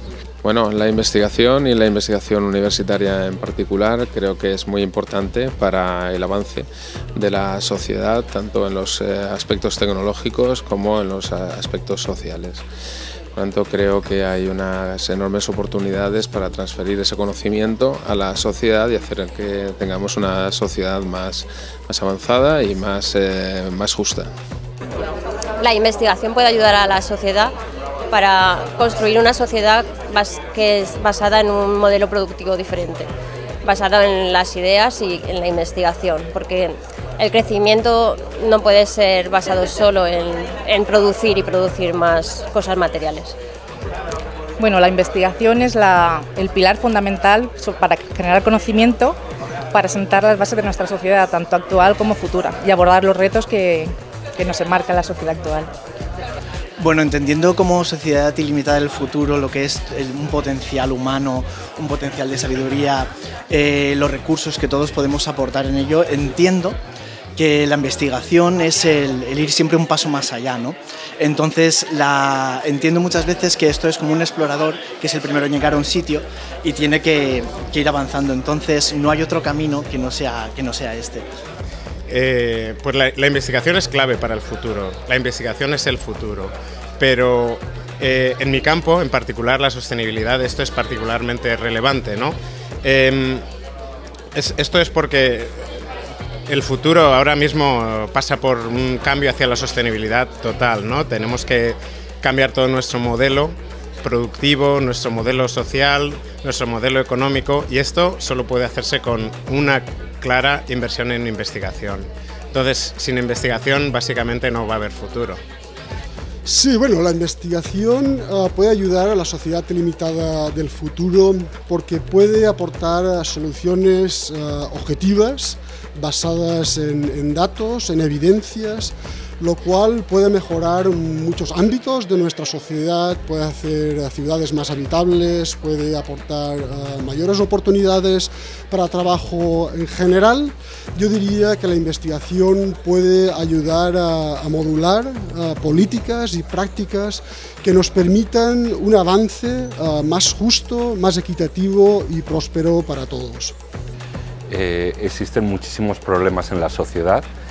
Bueno, la investigación y la investigación universitaria en particular creo que es muy importante para el avance de la sociedad, tanto en los eh, aspectos tecnológicos como en los aspectos sociales. Por tanto, creo que hay unas enormes oportunidades para transferir ese conocimiento a la sociedad y hacer que tengamos una sociedad más, más avanzada y más, eh, más justa. la investigación puede ayudar a la sociedad para construir una sociedad que es basada en un modelo productivo diferente, basada en las ideas y en la investigación, porque el crecimiento no puede ser basado solo en, producir y producir más cosas materiales. Bueno, la investigación es el pilar fundamental para generar conocimiento, para sentar las bases de nuestra sociedad, tanto actual como futura, y abordar los retos que, que nos enmarca la sociedad actual. Bueno, entendiendo como sociedad ilimitada del futuro lo que es un potencial humano, un potencial de sabiduría, eh, los recursos que todos podemos aportar en ello, entiendo que la investigación es el, ir siempre un paso más allá, ¿no? Entonces, la, entiendo muchas veces que esto es como un explorador que es el primero en llegar a un sitio y tiene que, ir avanzando. Entonces, no hay otro camino que no sea, que no sea este. Eh, pues la, investigación es clave para el futuro. La investigación es el futuro. Pero eh, en mi campo, en particular la sostenibilidad, esto es particularmente relevante, ¿no? Em, esto es porque el futuro ahora mismo pasa por un cambio hacia la sostenibilidad total, ¿no? Tenemos que cambiar todo nuestro modelo productivo, nuestro modelo social, nuestro modelo económico y esto solo puede hacerse con una clara inversión en investigación. Entonces, sin investigación básicamente no va a haber futuro. Sí, bueno, la investigación ah, puede ayudar a la sociedad limitada del futuro porque puede aportar soluciones ah, objetivas basadas en, datos, en evidencias, lo cual puede mejorar muchos ámbitos de nuestra sociedad, puede hacer ciudades más habitables, puede aportar eh, mayores oportunidades para trabajo en general. Yo diría que la investigación puede ayudar a, modular eh, políticas y prácticas que nos permitan un avance eh, más justo, más equitativo y próspero para todos. Existen muchísimos problemas en la sociedad